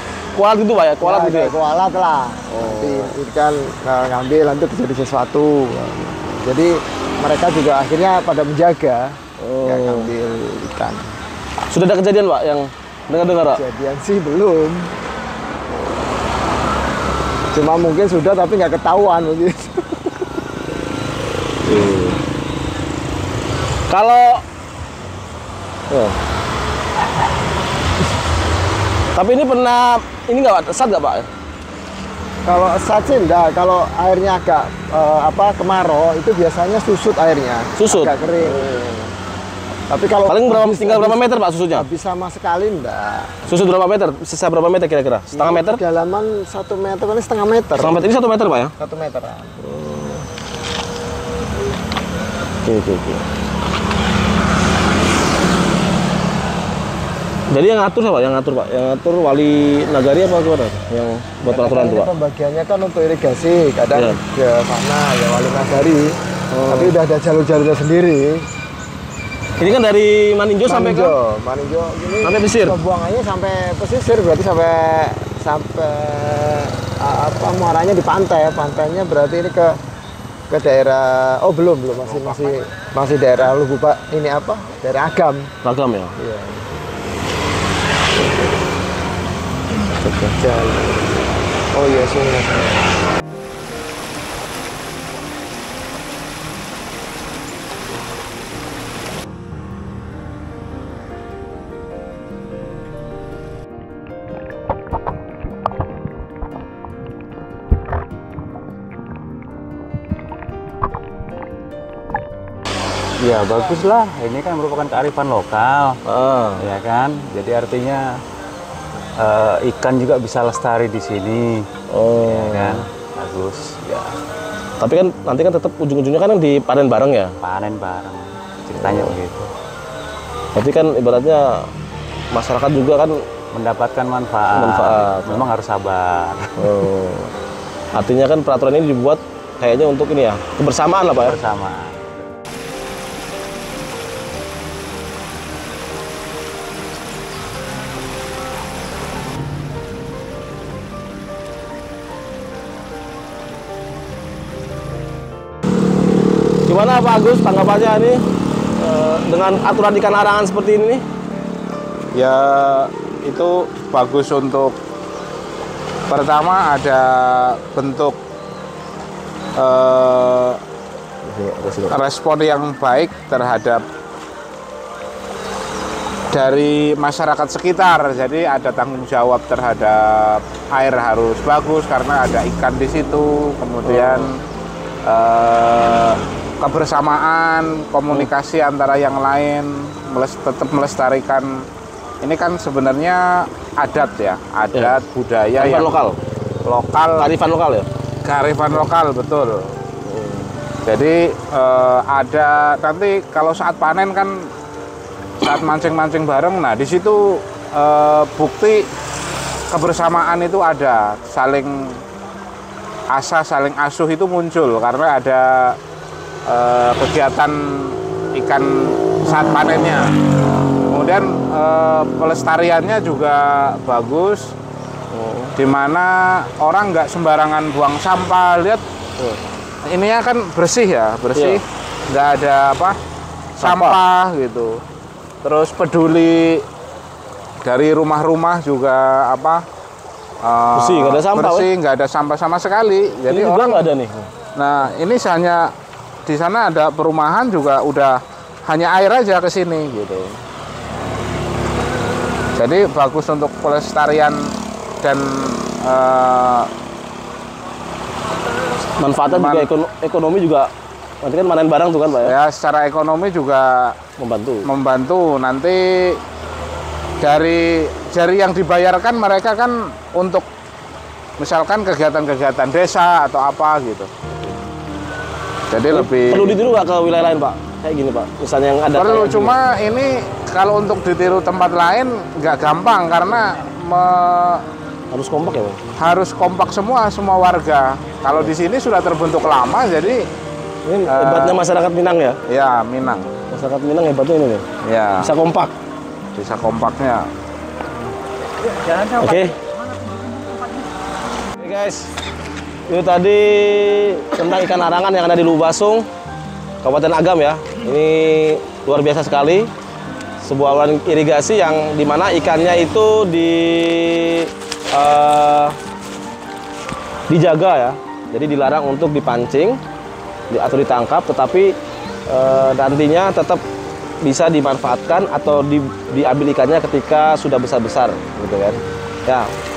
kualat gitu Pak ya? Kualat Ya, gitu ya? Kualat lah. Nanti ikan nah, ngambil nanti terjadi sesuatu. Jadi mereka juga akhirnya pada menjaga Oh. ya ngambil ikan. Sudah ada kejadian Pak yang dengar-dengar? Kejadian sih belum. Cuma mungkin sudah tapi nggak ketahuan begitu. Kalau Oh. Tapi ini pernah ini nggak Pak? Sat nggak Pak? Kalau saat sih enggak, kalau airnya agak eh, apa kemarau itu biasanya susut airnya. Susut? Agak kering. Tapi kalau Paling berapa habis- tinggal berapa meter Pak susutnya? Habis sama sekali enggak. Susut berapa meter? Sisa berapa meter kira-kira? Setengah meter? Kedalaman satu meter ini setengah meter. Setengah meter ini satu meter Pak ya? Satu meteran. Oke oke oke. Jadi yang ngatur siapa? Yang ngatur Pak? Yang ngatur wali nagari apa gimana? Yang buat peraturan itu Pak? Pembagiannya kan untuk irigasi, kadang Iya. ke sana ya wali nagari. Oh. Tapi udah ada jalur-jalurnya sendiri. Ini kan dari Maninjo sampai ke Maninjo, ini Sampai pesisir? Pembuangannya sampai pesisir berarti sampai sampai apa muaranya di pantai. Pantainya berarti ini ke ke daerah oh belum belum masih masih masih daerah Lubupa ini apa? Daerah Agam. Ragam ya? Iya. Jalan. Oh iya sungai. Ya baguslah. Ini kan merupakan kearifan lokal, Ah. ya kan. Jadi artinya eh, ikan juga bisa lestari di sini, Oh. ya kan. Bagus. Ya Tapi kan nanti kan tetap ujung-ujungnya kan dipanen bareng ya. panen bareng. Ceritanya begitu. Berarti kan ibaratnya masyarakat juga kan Mendapatkan manfaat. Manfaat. Memang harus sabar. oh, artinya kan peraturan ini dibuat kayaknya untuk ini ya kebersamaan lah Pak ya. Bersama. Gimana Pak Agus tanggapannya ini eh, dengan aturan ikan larangan seperti ini? Ya itu bagus untuk pertama ada bentuk eh, respon yang baik terhadap dari masyarakat sekitar. Jadi ada tanggung jawab terhadap air harus bagus karena ada ikan di situ. Kemudian eh, kebersamaan komunikasi antara yang lain meles- tetap melestarikan. Ini kan sebenarnya adat ya adat budaya Kearifan yang lokal, lokal. Kearifan lokal ya. kearifan lokal betul. Jadi eh, ada nanti kalau saat panen kan saat mancing-mancing bareng nah di situ eh, bukti kebersamaan itu ada. Saling asa saling asuh itu muncul karena ada eh, kegiatan ikan saat panennya. Kemudian eh, pelestariannya juga bagus di mana orang nggak sembarangan buang sampah. Lihat ininya kan bersih ya bersih. Nggak ada apa sampah. gitu. Terus peduli dari rumah-rumah juga apa eh, Bersih, nggak ada sampah, bersih nggak ada sampah sama sekali. Jadi juga orang nggak ada nih. nah ini hanya di sana ada perumahan juga udah hanya air aja ke sini gitu Jadi bagus untuk pelestarian dan eh, Manfaatnya Man- juga ekono- ekonomi juga. Nanti kan manen barang tuh kan Pak ya, ya secara ekonomi juga membantu. membantu nanti dari dari yang dibayarkan mereka kan untuk misalkan kegiatan-kegiatan desa atau apa gitu. Jadi lebih Perlu ditiru nggak ke wilayah lain Pak? Kayak gini Pak, misalnya yang ada perlu cuma ini kalau untuk ditiru tempat lain nggak gampang karena me- gini. harus kompak ya Pak? harus kompak semua semua warga. Kalau di sini sudah terbentuk lama jadi Ini hebatnya masyarakat Minang ya. ya Minang. Masyarakat Minang hebatnya ini nih, Ya bisa kompak. bisa kompaknya. Oke. Oke guys, itu tadi tentang ikan arangan yang ada di Lubasung, Kabupaten Agam ya. Ini luar biasa sekali. Sebuah aluan irigasi yang di mana ikannya itu di eh, dijaga ya. Jadi dilarang untuk dipancing di- atau ditangkap, tetapi eh, nantinya tetap bisa dimanfaatkan atau di- diambil ikannya ketika sudah besar-besar gitu kan. Ya.